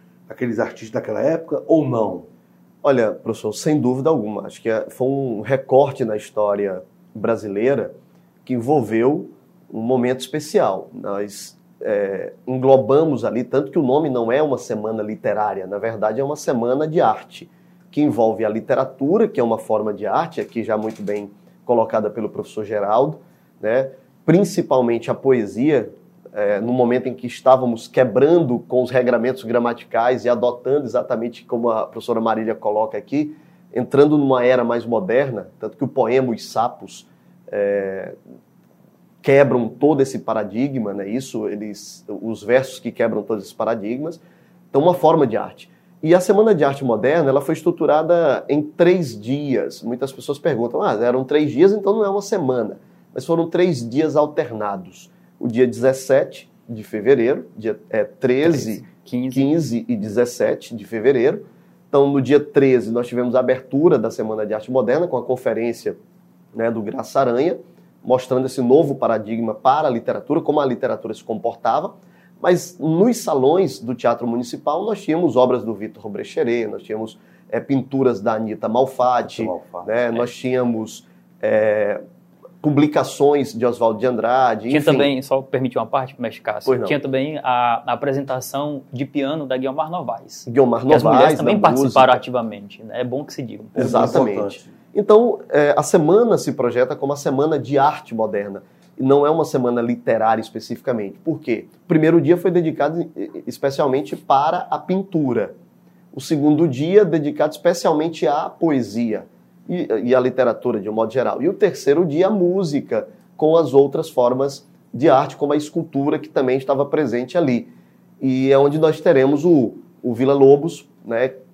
Aqueles artistas daquela época ou não? Olha, professor, sem dúvida alguma. Acho que é- foi um recorte na história brasileira que envolveu um momento especial. Nós é, englobamos ali, tanto que o nome não é uma semana literária, na verdade é uma semana de arte, que envolve a literatura, que é uma forma de arte, aqui já muito bem colocada pelo professor Geraldo, né? principalmente a poesia, é, no momento em que estávamos quebrando com os regramentos gramaticais e adotando exatamente como a professora Marília coloca aqui, entrando numa era mais moderna, tanto que o poema Os Sapos é, quebram todo esse paradigma, né? Isso, eles, os versos que quebram todos esses paradigmas, então uma forma de arte. E a Semana de Arte Moderna, ela foi estruturada em três dias. Muitas pessoas perguntam, ah, eram três dias, então não é uma semana. Mas foram três dias alternados. O dia 17 de fevereiro, dia é, 13, 15. 15 e 17 de fevereiro. Então, no dia 13, nós tivemos a abertura da Semana de Arte Moderna com a conferência né, do Graça Aranha, mostrando esse novo paradigma para a literatura, como a literatura se comportava. Mas nos salões do Teatro Municipal nós tínhamos obras do Vitor Brecheret, nós tínhamos é, pinturas da Anitta Malfatti, Malfatti. né, nós tínhamos é, publicações de Oswaldo de Andrade. Tinha enfim. também, só permitir uma parte, Mestre Cássio, tinha também a, a apresentação de piano da Guilmar Novaes. Guilmar Que as Novaes, mulheres também participaram música. ativamente. Né? É bom que se diga. um pouco. Exatamente. Então, é, a semana se projeta como a semana de arte moderna. E não é uma semana literária especificamente. Por quê? O primeiro dia foi dedicado especialmente para a pintura. O segundo dia dedicado especialmente à poesia e, e à literatura de um modo geral. E o terceiro dia a música, com as outras formas de arte, como a escultura que também estava presente ali. E é onde nós teremos o, o Vila Lobos, né,